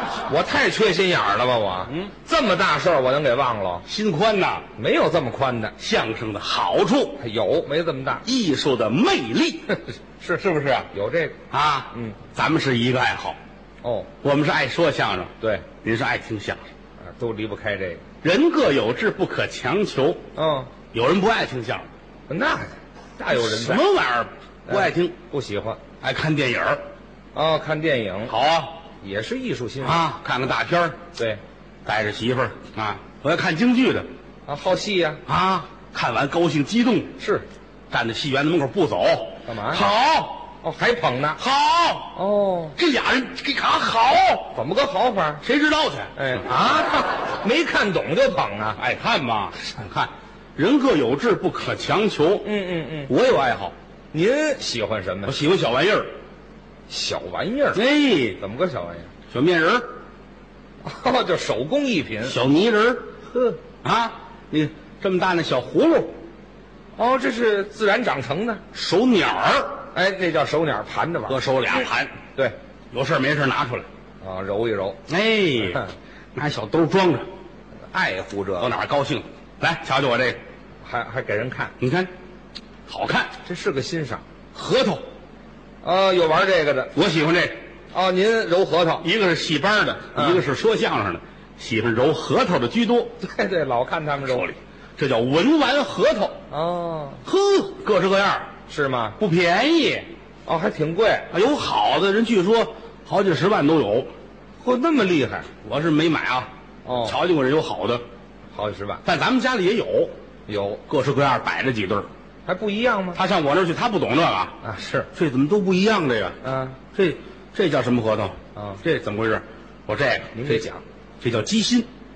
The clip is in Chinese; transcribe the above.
我太缺心眼儿了吧我？嗯，这么大事儿我能给忘了？心宽呐。没有这么宽的，相声的好处，有没这么大？艺术的魅力 是是不是啊？有这个啊。嗯，咱们是一个爱好，哦，我们是爱说相声，对，您是爱听相声。啊都离不开这个。人各有志，不可强求。嗯，有人不爱听相声，那大有人什在，哎么玩意儿不爱听，不喜欢爱看电影儿啊、哦？看电影好啊也是艺术欣赏，啊，看看大片儿，对带着媳妇儿啊，我要看京剧的啊，好戏呀、啊，看完高兴激动，是站在戏园子门口不走，干嘛呀好，哦，还捧呢好，哦，这俩人这卡好，怎么个好法？谁知道去？哎啊，没看懂就捧啊？ 爱看嘛，爱看。人各有志，不可强求。嗯嗯嗯，我有爱好，您喜欢什么我？喜欢小玩意儿，小玩意儿？哎，怎么个小玩意儿？小面人儿、哦，就手工艺品。小泥人儿呵，啊，那个这么大那小葫芦、哦，这是自然长成的。手鸟儿，哎，那叫呃手鸟盘着玩各儿。手俩盘，对，有事儿没事儿拿出来，啊，揉一揉，哎，嗯拿小兜装着，爱护这到个，哪儿高兴来瞧瞧我这个，哦还还给人看，你看，好看，这是个欣赏。核桃，啊，有玩这个的我喜欢这个。哦，您揉核桃，一个是戏班的，嗯一个是说相声的，喜欢揉核桃的居多。 对对，老看他们揉手里，这叫文玩核桃。哦，呵，各式各样儿，是吗？不便宜。哦，还挺贵，啊有好的人，据说好几十万都有。嚯，那么厉害，我是没买啊，哦瞧见过人有好的，好几十万但咱们家里也有，有，各式各样儿摆着几对儿。还不一样吗？他上我那儿去，他不懂这个啊，啊，是，这怎么都不一样？这个，啊，这这叫什么核桃？啊这怎么回事？我这个，您这给讲，这叫鸡心，